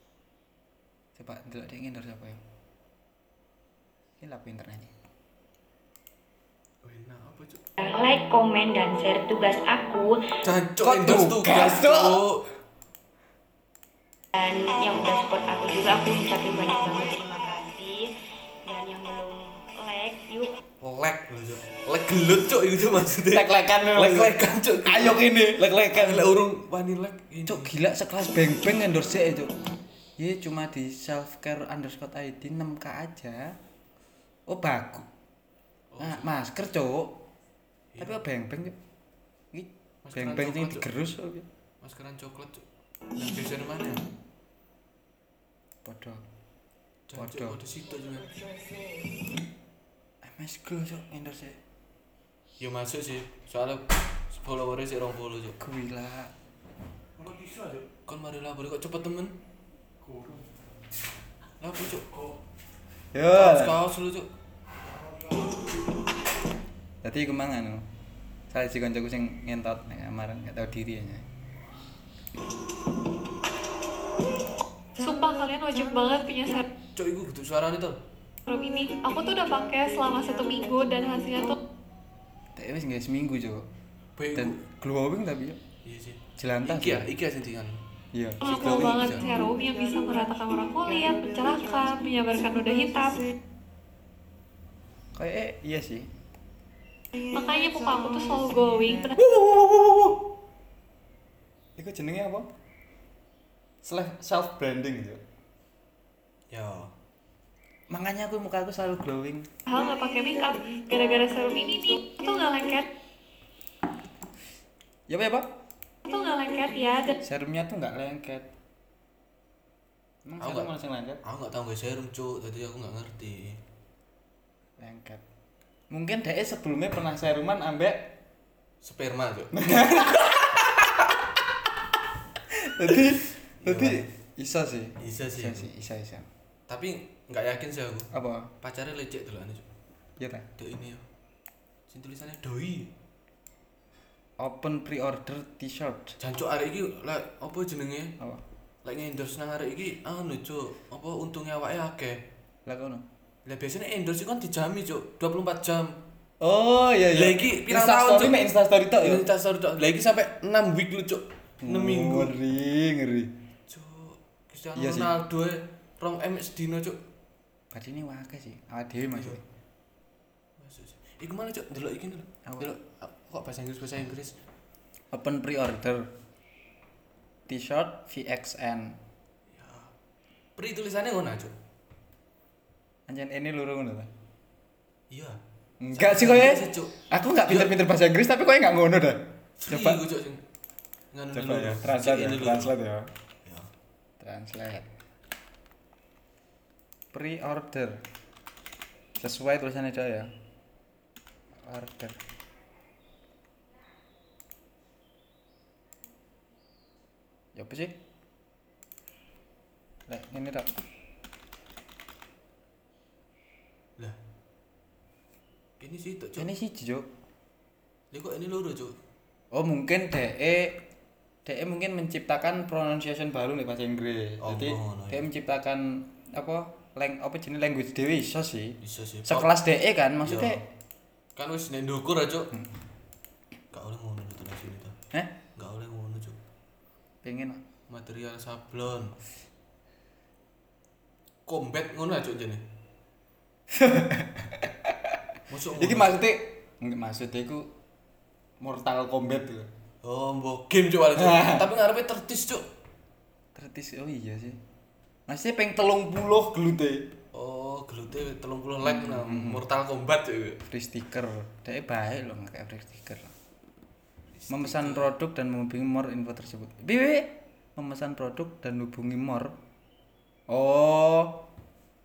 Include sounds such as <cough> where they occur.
Coba ndelok dia endorse apa ya? Ini. Oh, enak apa cuk? like, komen, dan share tugas aku Kok endorse tugas, cuk. dan yang udah support aku juga aku ucapin banyak banget terima Lek lho cuk. Lek gelut cuk itu maksudnya. Lek-lekan lho. Lek-lekan cuk. Ayo ini, lek-lekan. Lek urung wani lek. Cuk gila sekelas beng-beng endorse ya cuk. Iya cuma di self care underscore ID 6k aja. Oh bagus. Nah, masker cuk. Tapi kok beng-beng cuk. Ini Maskeran beng-beng ini Cuk. digerus. Cuk. Maskeran coklat cuk. Yang geser mana? Podo. Waduh. ada situ juga. MS Glow cuk endorse. Ya masuk sih. Soalnya followernya sih 20 cuk. Gila. Kon mari lapor kok cepet temen. Lapor cuk. Yo. Kaos lu cuk. Tadi aku mangan no. Saya si koncoku sing ngentot nang kamar enggak tahu diri aja. Sumpah kalian wajib banget punya Cuk iku gitu suaranya tuh. Serum ini. Aku tuh udah pakai selama satu minggu dan hasilnya tuh Tapi wis nggak seminggu. Baik Dan glowing tapi yo. Iya sih. Jelantas. Iki ya, iki ya sentingan. Iya. Aku banget serum yang bisa meratakan warna kulit, mencerahkan, menyabarkan noda hitam. Kayak eh, iya sih. Makanya muka aku tuh selalu glowing. Iku jenenge apa? self branding gitu Ya. Makanya aku muka aku selalu glowing. Hal nggak pakai makeup. Gara-gara serum ini nih tuh nggak lengket? Ya apa ya pak. Tuh nggak lengket? Ya serumnya tuh nggak lengket. Emang Aku serum nggak- langsung lengket? Aku nggak tahu nggak serum cuk, jadi aku nggak ngerti. lengket. Mungkin dia sebelumnya pernah seruman ambek Sperma cuk. <laughs> jadi jadi iso sih. Bisa sih. iso sih Tapi nggak yakin sih aku. apa Pacarnya lecek dulu cuk. ya ta Dek ini ya. Sing tulisannya doi. open pre-order t-shirt Jancuk arek iki lah apa jenenge? apa Lek endorse nang arek iki anu cuk, apa untungnya awake akeh. lah kono Lah biasanya endorse iku kan dijami cuk, 24 jam. oh iya Lah iki pirang Insta tahun story cuk. Insta story tok ya Ini tas tok. Lah iki sampai 6 week lu cuk. 6 minggu. ngeri ngeri Cuk, Cristiano Iya. Ronaldo e rong MS dino cuk. Berarti ini wakil sih awak dewi maksudnya Masuk sih. Iku mana cuk, delok iki lho. Apa? Delok kok bahasa Inggris bahasa Inggris. open pre-order t-shirt VXN Pri tulisannya ngono cuk. anjan ini luru ngono ta Iya. enggak sih koye sih cuk. aku enggak pinter-pinter bahasa Inggris tapi koye enggak ngono dah Coba coba dulu. ya translate ya dulu. translate ya Ya. translate pre-order sesuai tulisannya ya order ya apa sih Lek, ini tak Lah. Ini sih cuk. ini sih Cuk. Lah kok ini loro cuk. Oh mungkin DE DE mungkin menciptakan pronunciation baru nih bahasa Inggris. Oh, Jadi ngono, DE ya. menciptakan apa lang apa jenis language dewe iso sih. Bisa sih. Sekelas DE kan maksudnya. Iya. Kan wis nek ndukur ya cuk. Gak oleh ngono itu nang sini tuh. Eh? Gak oleh ngono cuk. Pengen Material sablon. Combat ngono aja jane. <laughs> Masuk Iki maksudnya maksudnya iku Mortal Kombat gitu. Oh, mbok game wale, Cuk. <laughs> Tapi ngarepe tertis cuk. Tertis oh iya sih. Maksudnya peng telung puluh gelute. Oh, gelute 30 like nang Mortal Kombat cuk. Free sticker. DE baik loh nggak kayak free sticker. Memesan produk dan menghubungi more info tersebut. Bibi memesan produk dan hubungi more. Oh.